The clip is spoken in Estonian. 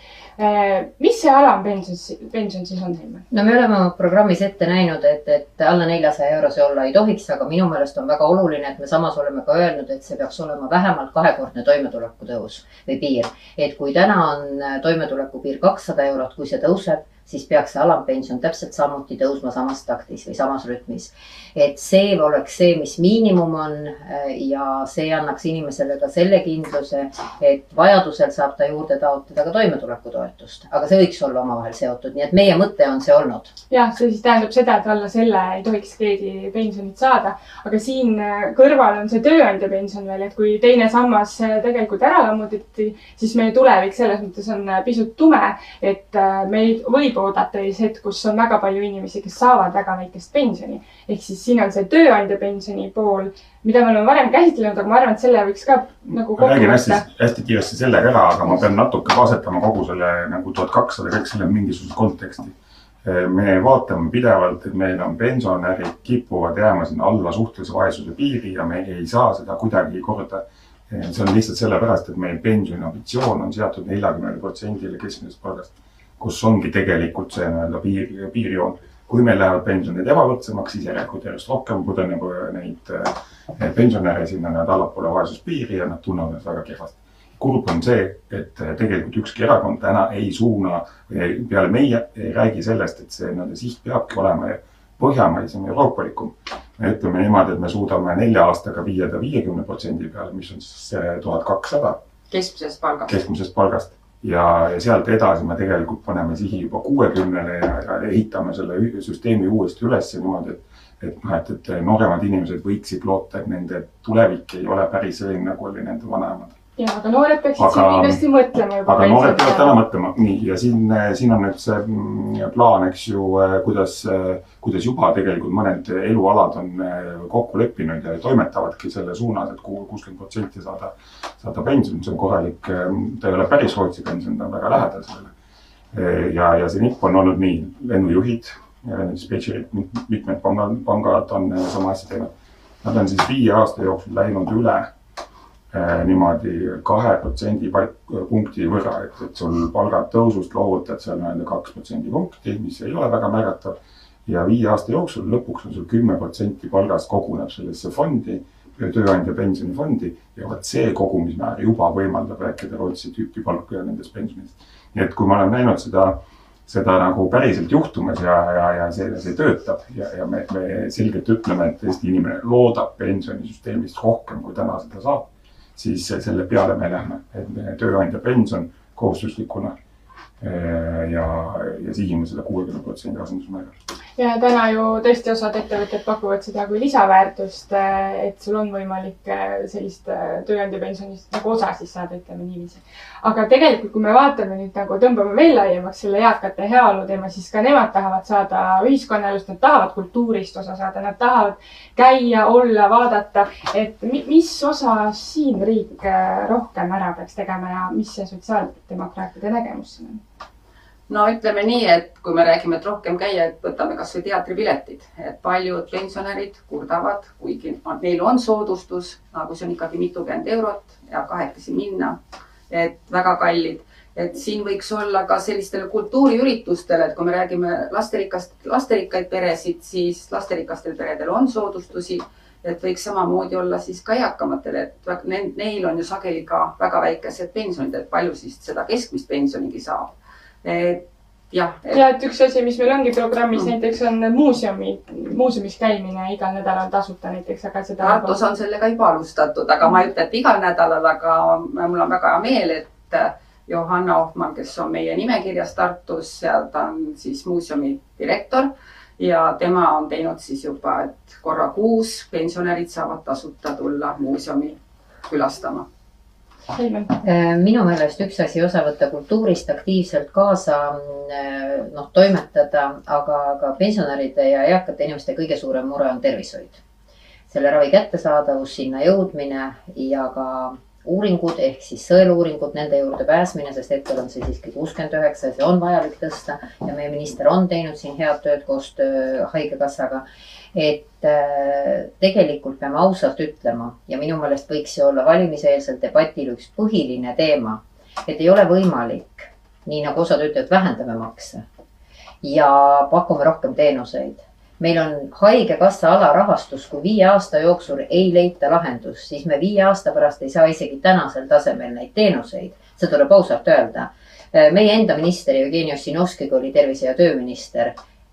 Äh, mis see alampension, pension siis on, Helmen? no me oleme programmis ette näinud, et, et alla neljasaja eurose olla ei tohiks, aga minu meelest on väga oluline, et me samas oleme ka öelnud, et see peaks olema vähemalt kahekordne toimetuleku tõus või piir. et kui täna on toimetuleku piir kakssada eurot, kui see tõuseb siis peaks see alampension täpselt samuti tõusma samas taktis või samas rütmis. et see oleks see, mis miinimum on äh, ja see annaks inimesele ka selle kindluse, et vajadusel saab ta juurde taotleda ka toimetulekutoetust, aga see võiks olla omavahel seotud, nii et meie mõte on see olnud. jah, see siis tähendab seda, et alla selle ei tohiks keegi pensionit saada, aga siin äh, kõrval on see tööandja pension veel, et kui teine sammas äh, tegelikult ära lammutati, siis meie tulevik selles mõttes on pisut tume, et meid võib võib oodata ees hetk, kus on väga palju inimesi, kes saavad väga väikest pensioni. ehk siis siin on see tööandja pensioni pool, mida me oleme varem käsitlenud, aga ma arvan, et selle võiks ka nagu kokku räägin hästi, hästi kiiresti sellega ära, aga ma pean natuke asetama kogu selle nagu tuhat kakssada, kõik selle mingisuguse konteksti. me vaatame pidevalt, et meil on pensionärid kipuvad jääma sinna alla suhtelise vaesuse piiri ja me ei saa seda kuidagi korda see on lihtsalt sellepärast, et meie pensioni ambitsioon on seatud neljakümnele protsendile keskmisest palgast kus ongi tegelikult see nii-öelda piir, piirjoon. kui meil lähevad pensionid ebavõrdsemaks, siis järelikult järjest rohkem pudeneb neid pensionäre sinna nii-öelda allapoole vaesuspiiri ja nad tunnevad ennast väga kehvasti. kurb on see, et tegelikult ükski erakond täna ei suuna, peale meie ei räägi sellest, et see nii-öelda siht peabki olema põhjamaisem, euroopalikum. me ütleme niimoodi, et me suudame nelja aastaga viia ta viiekümne protsendi peale, mis on siis tuhat kakssada. keskmisest palgast. keskmisest palgast ja, ja sealt edasi me tegelikult paneme sihi juba kuuekümnele ja, ja ehitame selle süsteemi uuesti üles niimoodi, et et noh, et, et nooremad inimesed võiksid loota, et nende tulevik ei ole päris selline, nagu oli nende vanaemadel ja, aga noored peaksid aga, siin kindlasti mõtlema juba. aga noored peavad täna mõtlema, nii ja siin, siin on nüüd see mm, plaan, eks ju, kuidas, kuidas juba tegelikult mõned elualad on eh, kokku leppinud ja toimetavadki selle suunas, et kuuskümmend protsenti saada, saada pensioni, see on korralik, eh, ta ei ole päris Rootsi pension, ta on väga lähedal sellele. Eh, ja, ja see nipp on olnud nii, lennujuhid, dispetšerid, mitmed pangad, pangad on sama asja teinud. Nad on siis viie aasta jooksul läinud üle niimoodi kahe protsendi punkti võrra, et, et sul palgad tõusust loovutad seal nii-öelda kaks protsendipunkti, mis ei ole väga märgatav. ja viie aasta jooksul lõpuks on sul kümme protsenti palgast koguneb sellesse fondi, tööandja pensionifondi ja vot see kogumismäär juba võimaldab rääkida Rootsi tüüpi palka ja nendest pensionist. nii et kui me oleme näinud seda, seda nagu päriselt juhtumas ja, ja, ja see, see töötab ja, ja me, me selgelt ütleme, et Eesti inimene loodab pensionisüsteemist rohkem, kui täna seda saab siis selle peale me lähme, et tööandja pension kohustuslikuna ja, ja sihime seda kuuekümne protsendi asendusmäära ja täna ju tõesti osad ettevõtted pakuvad seda kui lisaväärtust, et sul on võimalik äh, sellist äh, tööandja pensionist nagu osa siis saada, ütleme niiviisi. aga tegelikult, kui me vaatame nüüd nagu tõmbame veel laiemaks selle eakate heaolu teema, siis ka nemad tahavad saada ühiskonnaelust, nad tahavad kultuurist osa saada, nad tahavad käia, olla, vaadata, et mis osa siin riik rohkem ära peaks tegema ja mis see sotsiaaldemokraatide nägemus siin on? No ütleme nii, et kui me räägime, et rohkem käia, et võtame kasvõi teatripiletid, et paljud pensionärid kurdavad, kuigi neil on soodustus, nagu see on ikkagi mitukümmend eurot ja kahekesi minna, et väga kallid, et siin võiks olla ka sellistele kultuuriüritustele, et kui me räägime lasterikast, lasterikkaid peresid, siis lasterikastel peredel on soodustusi. Et võiks samamoodi olla siis ka eakamatele, et neil on ju sageli ka väga väikesed pensionid, et palju siis seda keskmist pensionigi saab. Jah ja et üks asi, mis meil ongi programmis mm. näiteks on muuseumi, muuseumis käimine igal nädalal tasuta näiteks, aga seda. Tartus on sellega juba alustatud, aga ma ei ütle, et igal nädalal, aga mul on väga hea meel, et Johanna Ohman, kes on meie nimekirjas Tartus, seal ta on siis muuseumi direktor ja tema on teinud siis juba, et korra kuus pensionärid saavad tasuta tulla muuseumi külastama Äh, minu meelest üks asi, osa võtta kultuurist, aktiivselt kaasa äh, noh, toimetada, aga, aga pensionäride ja eakate inimeste kõige suurem mure on tervishoid. selle ravi kättesaadavus, sinna jõudmine ja ka uuringud ehk siis sõeluuringud, nende juurde pääsmine, sest hetkel on see siiski kuuskümmend üheksa ja see on vajalik tõsta ja meie minister on teinud siin head tööd koostöö Haigekassaga et äh, tegelikult peame ausalt ütlema ja minu meelest võiks see olla valimiseelsel debatil üks põhiline teema, et ei ole võimalik, nii nagu osad ütlevad, vähendame makse ja pakume rohkem teenuseid. meil on Haigekassa alarahastus, kui viie aasta jooksul ei leita lahendust, siis me viie aasta pärast ei saa isegi tänasel tasemel neid teenuseid, see tuleb ausalt öelda. Meie enda minister Jevgeni Ossinovski, kui oli tervise- ja tööminister